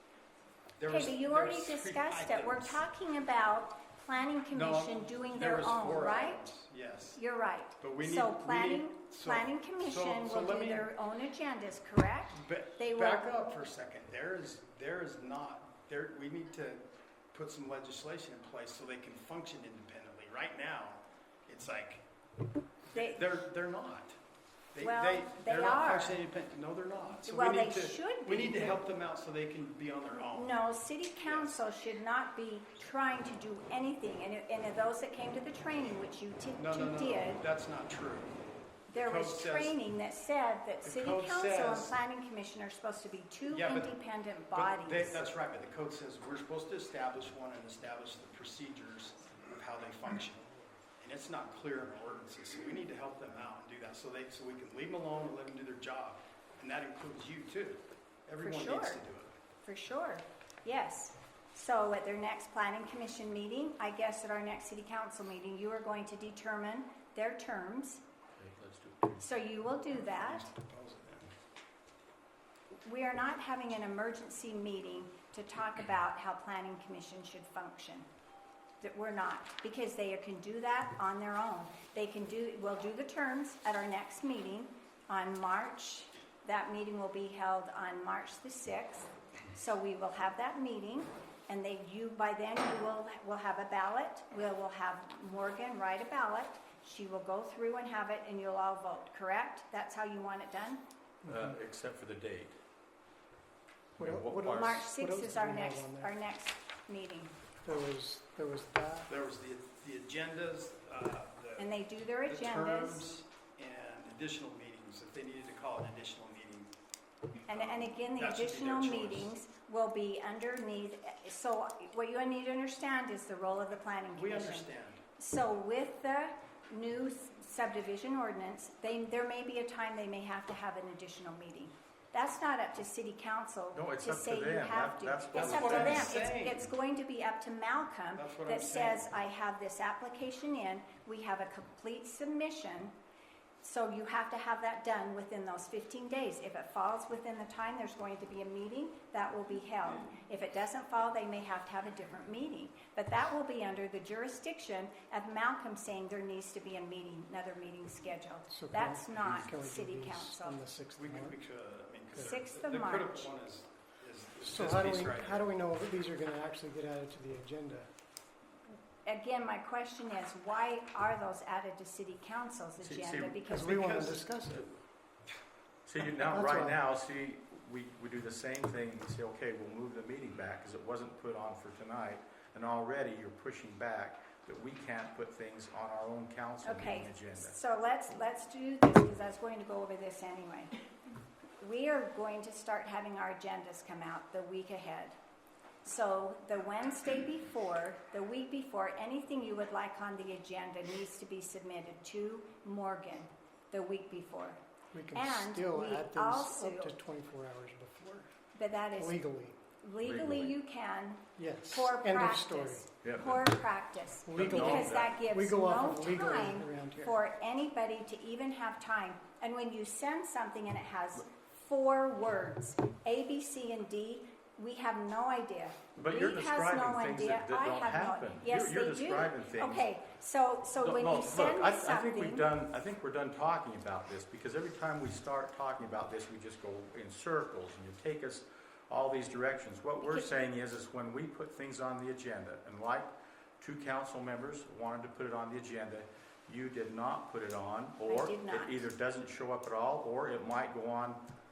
There Okay, was- but you there already was three discussed it. We're items. talking about planning No, commission doing their there was own, four right? items, Yes, You're right. But we need- we So need- planning, so- planning so- commission so will do let me- their own agendas, correct? but They back will- up for a second. There is, there is not, there, we need to put some legislation in place so they can function independently. Right now, it's like, They- They're, they're not. They, Well, they, they they're not are. functioning independent. No, they're not. So Well, we need they to, should We be. need to help them out so they can be on their own. No, city council should not be trying to do anything, and, it- and of those that came to the training, which you ti- No, no, no, two did, that's not true. there code was says- training that said that the city code council and says- planning commission are supposed to be two Yeah, but- independent But they, bodies. that's right, but the code says we're supposed to establish one and establish the procedures of how they function. And it's not clear in our ordinances, so we need to help them out and do that, so they, so we can leave them alone and let them do their job. And that includes you too. Everyone sure. needs to do it. For sure, yes. So at their next planning commission meeting, I guess at our next city council meeting, you are going to determine their terms. So you will do that. Propose it then. We are not having an emergency meeting to talk about how planning commission should function. That we're not, because they can do that on their own. They can do, we'll do the terms at our next meeting on March. That meeting will be held on March the sixth. So we will have that meeting, and they, you, by then, you will, will have a ballot. We will have Morgan write a ballot. She will go through and have it, and you'll all vote, correct? That's how you want it done? Uh, except for the date. Well, And what what parts? else- March what else sixth is do our we have next, on there? our next meeting, There was, there was that. There was the, the agendas, uh, the. and they do their the agendas. terms and additional meetings, if they needed to call an additional meeting. Uh, And, and again, the That should be their additional choice. meetings will be underneath, so what you need to understand is the role of the planning We commission. understand. So with the new s- subdivision ordinance, they, there may be a time they may have to have an additional meeting. That's not up to city council No, it's to up to say you them. have That- to. that's what It's I'm up to them. saying. It's, it's going to be up to Malcolm That's what I'm that says, saying. I have this application in, we have a complete submission. So you have to have that done within those fifteen days. If it falls within the time, there's going to be a meeting, that will be held. If it doesn't fall, they may have to have a different meeting. But that will be under the jurisdiction of Malcolm saying there needs to be a meeting, another meeting scheduled. So can we- That's not can we do city these On council. the sixth We of could, we March. could, I mean, 'cause Sixth the- of the critical March. one is, is- is So this how do piece we, right how do here. we know that these are gonna actually get added to the agenda? Again, my question is, why are those added to city council's See- see, agenda? Because Because we wanna because- discuss it. See, you- now, That's right all. now, see, we, we do the same thing, you say, okay, we'll move the meeting back, because it wasn't put on for tonight, and already you're pushing back that we can't put things on our own council Okay, meeting agenda. so let's, let's do this, because I was going to go over this anyway. We are going to start having our agendas come out the week ahead. So the Wednesday before, the week before, anything you would like on the agenda needs to be submitted to Morgan the week before. We can And still we add things also- up to twenty-four hours before, But that is legally, legally Legally. you can, yes. for End of story. practice. Yeah, but- For practice. Legally. Because that gives We go no off of legally time around here. for anybody to even have time. And when you send something and it has four words, A, B, C, and D, we have no idea. But you're Reed has describing no things idea. that- that I don't have no- happen. Yes, You're- you're they do. describing things- Okay, so, so No, when no, you send look, I- me I think we've something, done, I think we're done talking about this, because every time we start talking about this, we just go in circles, and you take us all these directions. What we're Because- saying is, is when we put things on the agenda, and like two council members wanted to put it on the agenda, you did not put it on, or it did not. either doesn't show up at all, or it might go on